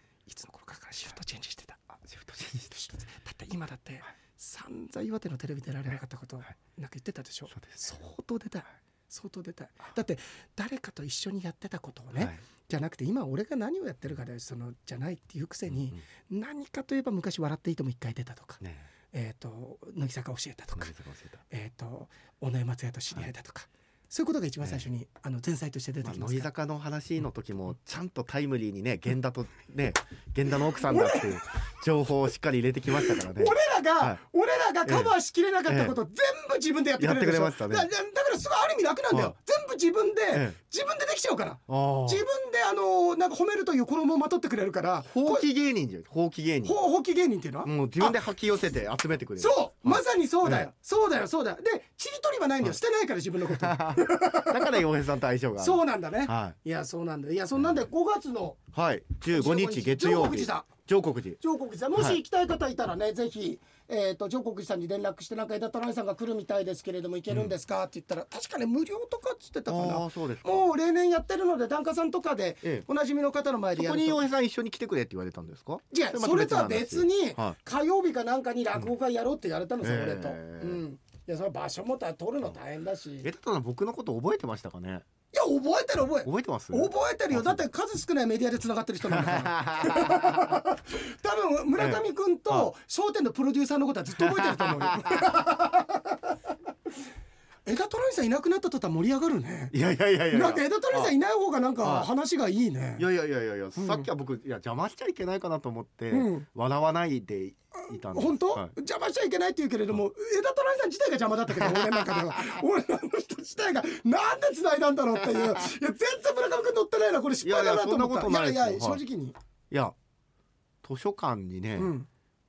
いつの頃かからシフトチェンジしてたあシフトチェンジしてただって今だって散々岩手のテレビ出られなかったことをなんはかい言ってたでしょそうです相当出たい相当出たいだって誰かと一緒にやってたことをね、はいじゃなくて今俺が何をやってるかでそのじゃないっていうくせにうん、何かといえば昔「笑っていいとも」一回出たとか、ねえっ、と乃木坂教えたと同かじとこ教えたえー、と尾上松也と知り合いだとか、そういうことが一番最初に、あの前菜として出てまあきます乃木から、坂の話の時もちゃんとタイムリーにね源田と ね源田の奥さんだっていう情報をしっかり入れてきましたからね俺らが、はい俺らがカバーしきれなかったこと、全部自分でやってくれるでしょやってくれましたねだだだからすごいある意味楽なんだよ、はい全部自分で、ええ自分でできちゃうからあー自分であのなんか褒めるという衣をまとってくれるからほうこき芸人じゃんほうき芸う人ほうほうき芸人っていうのは、もう自分で吐き寄せて集めてくれるそうまずさにそうだよ、えそうだよそうだよでちりとりはないんだよ、捨てないから自分のこと だから洋平さんと相性があるそうなんだね、、はいやそうなんだいやそんなんで5月のいはい15日月曜15日だ上国寺上国寺さんもし行きたい方いたらね、ぜひ、えー、と上国寺さんに連絡してなんか枝田直さんが来るみたいですけれども行けるんですかって言ったら確かね無料とかっつってたかああなーそうですかもう例年やってるので檀家さんとかでええおなじみの方の前でそやこるにと洋平さん一緒に来てくれって言われたんですかじゃあそれとは別には火曜日かなんかに落語会やろうって言われたのさ、うん俺と、えうえんいやその場所もた取るの大変だしいえやただ僕のこと覚えてましたかね覚えてる覚え覚えてます覚えてるよだって数少ないメディアでつながってる人なんだから 多分村上君ええと『笑点』のプロデューサーのことはずっと覚えてると 思うよ枝トラさんいなくなった途端盛り上がるねいやいやいやいやなんか枝トラさんいない方がなんかはい話がいいねいやいやいやいやいや、さっきは僕いや邪魔しちゃいけないかなと思って、うん笑わないでいたんです本当、はい邪魔しちゃいけないって言うけれども枝虎さん自体が邪魔だったけど俺の 中では俺らの人自体がなんで繋いだんだろうっていういや全然村上君乗ってないなこれ失敗だなと思ったいやいやそんなことないですよ正はい直に、いや図書館にね、うん